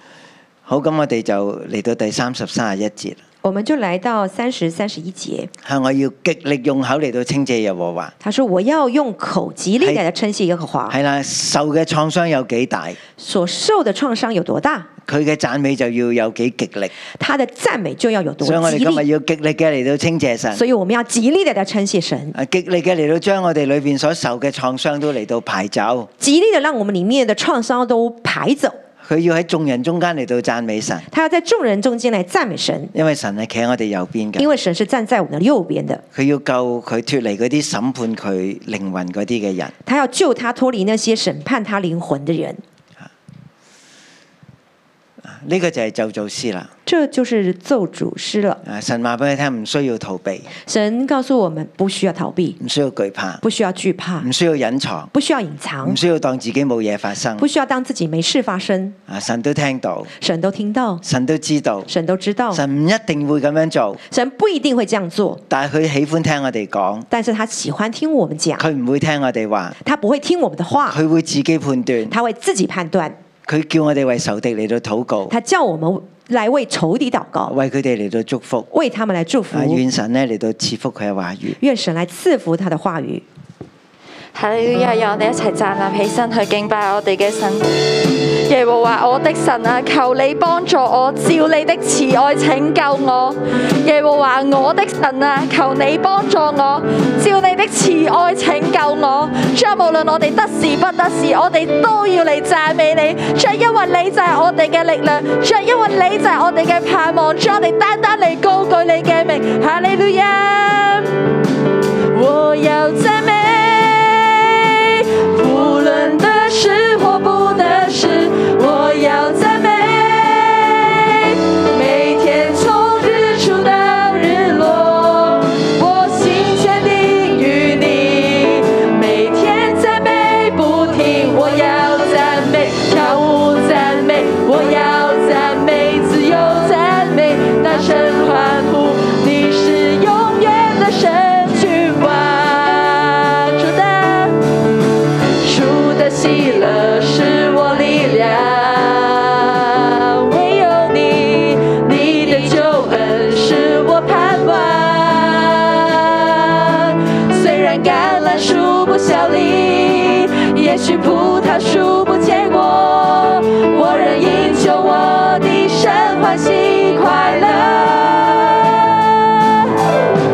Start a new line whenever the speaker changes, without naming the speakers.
好，咁我哋就嚟到第三十三十一節啦。
我們就來到三十三十一節，
係我要極力用口嚟到稱謝耶和華。
他說：“我要用口極力的來稱謝耶和華，
係啦，受嘅創傷有幾大，
所受的創傷有多大，
佢嘅讚美就要有幾極力。
他的讚美就要有多
所以我哋
極
今日
力。
要極力嘅嚟到稱謝”神。
所以我們要極力的來稱謝神，
啊！極力嘅嚟到將我哋裏邊所受嘅創傷都嚟到排走，
極力的讓我們裡面的創傷都排走。
佢要喺眾人中間嚟到讚美神，
他要在众人中間來讚美神，
因為神係企喺我哋右邊
因
嘅，
為神是站在我們的右邊的，
佢要救佢脱離嗰啲審判佢靈魂嗰啲嘅人。
他要救他脫離那些審判他靈魂的人。
呢、個就係咒造師啦。
這就是咒主師了。
啊！神話俾你聽，唔需要逃避，
神告訴我們，不需要逃避，
唔需要懼怕，
不需要懼怕，
唔需要隱藏，
不需要隱藏
唔，需要當自己冇嘢發生
不。需要當自己沒事發生。
啊！神都聽到，
神都聽到，
神都知道，
神都知道，
神唔一定會咁樣做，
神不一定會這樣做，
但係佢喜歡聽我哋講，
但是他喜歡聽我們講，
佢唔會聽我哋話，
他不會聽我們的話，
佢會自己判斷。
他會自己判斷，
佢叫我哋為仇敵嚟到禱告，
他叫我們來為仇敵禱告，
為佢哋嚟到祝福。
為他們來祝福
啊，。願神咧嚟到賜福佢嘅話語。
願神來賜福他的話語。
哈利路亞！讓我哋一齊站立起身去敬拜我哋嘅神。耶和華我的神啊，求你幫助我，照你的慈愛拯救我。耶和華我的神啊，求你幫助我，照你的慈愛拯救我。主啊，無論我哋得時不得時，我哋都要嚟讚美你。主啊，因為你就係我哋嘅力量，主啊，因為你就係我哋嘅盼望。主啊，我哋單單嚟高舉你嘅名。哈利路亞！我要赞美，无论得失或不得失，我要赞美。每天从日出到日落，我心坚定于你。每天赞美不停，我要赞美，跳舞赞美，我要赞美，自由赞美，大声欢呼，你是永远的神君王，主的。主的喜乐是我力量，唯有你，你的救恩是我盼望。虽然橄榄树不效力，也许葡萄树不结果，我仍因求我的神欢喜快乐。